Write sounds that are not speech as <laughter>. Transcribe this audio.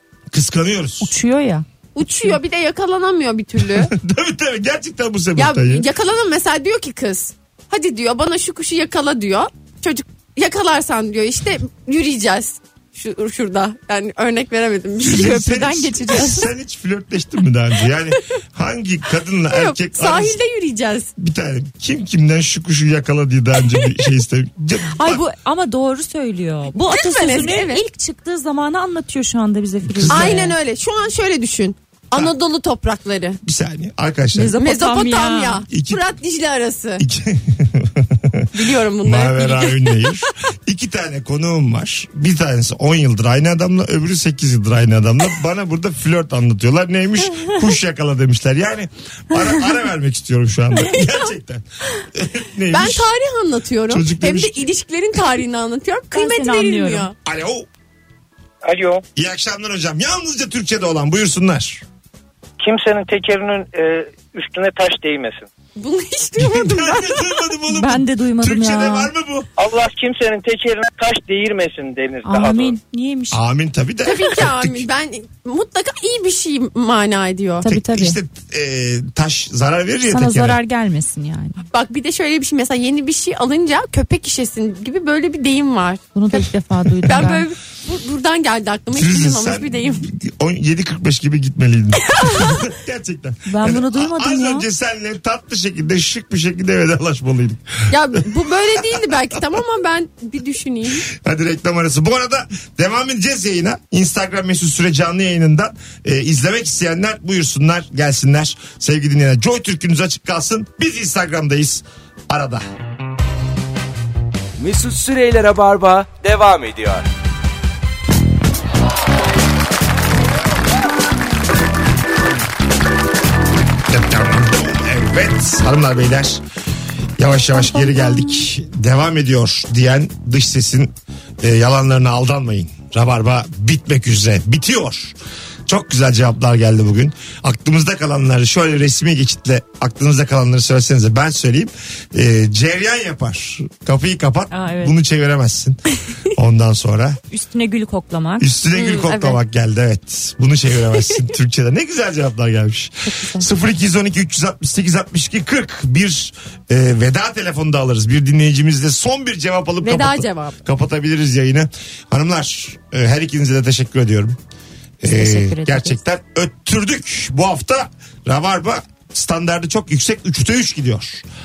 Kıskanıyoruz. <laughs> uçuyor ya. uçuyor bir de yakalanamıyor bir türlü. tabii tabii. Gerçekten bu ya sebepten ya. yakalanam mesela diyor ki kız. Hadi diyor bana şu kuşu yakala diyor. Çocuk yakalarsan diyor işte yürüyeceğiz. Şu, şurada. Yani örnek veremedim. Bir şey. Sen Köprüden hiç- geçeceğiz. <laughs> Sen hiç flörtleştin mi daha önce? Yani hangi kadınla Yok, erkek arası- sahilde yürüyeceğiz. bir tane kim kimden şu kuşu yakala diye daha önce bir şey istedim. Ay bu ama doğru söylüyor. Bu Lütfen atasözünü Ezgi, evet. ilk çıktığı zamanı anlatıyor şu anda bize Firuze. Aynen öyle. Şu an şöyle düşün. Anadolu toprakları. bir saniye arkadaşlar. Mezopotamya. Mezopotamya. İki- Fırat Dicle arası. İki, Biliyorum bunları. Mavera Ünlüyür. İki tane konuğum var. Bir tanesi 10 yıldır aynı adamla öbürü 8 yıldır aynı adamla. Bana burada flört anlatıyorlar. Neymiş? Kuş yakala demişler. Yani ara, ara vermek istiyorum şu anda. Gerçekten. <laughs> Neymiş? Ben tarih anlatıyorum. Çocuk Hem demiş de ki- ilişkilerin tarihini anlatıyorum. Kıymet seni verilmiyor. anlıyorum. Alo. Alo. İyi akşamlar hocam. Yalnızca Türkçe'de olan buyursunlar. Kimsenin tekerinin e, üstüne taş değmesin. Bunu <laughs> hiç duymadım. Ben de duymadım oğlum. Ben de duymadım Türkçe'de ya. var mı bu? Allah kimsenin tekerine taş değirmesin denir daha Amin. doğrusu. Niyeymiş? Amin tabii de. Tabii ki abi. Ben mutlaka iyi bir şey mana ediyor. Tabii tabii. İşte e, taş zarar verir ya Sana tekere. zarar gelmesin yani. Bak bir de şöyle bir şey mesela yeni bir şey alınca köpek şişesin gibi böyle bir deyim var. Bunu da ilk defa duydum ben. Ben böyle bu- buradan geldi aklıma hiç Firuze duymamış sen bir deyim. 7.45 gibi <laughs> gitmeliydin. Gerçekten. Ben bunu duymadım az ya. önce senle tatlı şekilde şık bir şekilde vedalaşmalıydık. Ya bu böyle değildi belki tamam ama ben bir düşüneyim. Hadi reklam arası. Bu arada devam edeceğiz yayına. Instagram mesut süre canlı yayınından e, izlemek isteyenler buyursunlar gelsinler. Sevgili dinleyenler Joy Türk'ünüz açık kalsın. Biz Instagram'dayız. Arada. Mesut Süreyler'e barba devam ediyor. Evet hanımlar beyler yavaş yavaş geri geldik. Devam ediyor diyen dış sesin e, yalanlarına aldanmayın. Rabarba bitmek üzere bitiyor. Çok güzel cevaplar geldi bugün. Aklımızda kalanları şöyle resmi geçitle aklınızda kalanları söylesenize ben söyleyeyim. E, cereyan yapar. Kapıyı kapat Aa, evet. bunu <laughs> çeviremezsin. Ondan sonra Üstüne gül koklamak. Üstüne gül koklamak geldi evet. Bunu çeviremezsin Türkçe'de. Ne güzel cevaplar gelmiş. 0212 368 62 40 bir e, veda telefonu da alırız. Bir dinleyicimizle son bir cevap alıp Veda cevabı. kapatabiliriz yayını. Hanımlar e, her ikinize de teşekkür ediyorum. E, teşekkür ederiz. gerçekten öttürdük. Bu hafta Rabarba standardı çok yüksek 3'te 3 gidiyor.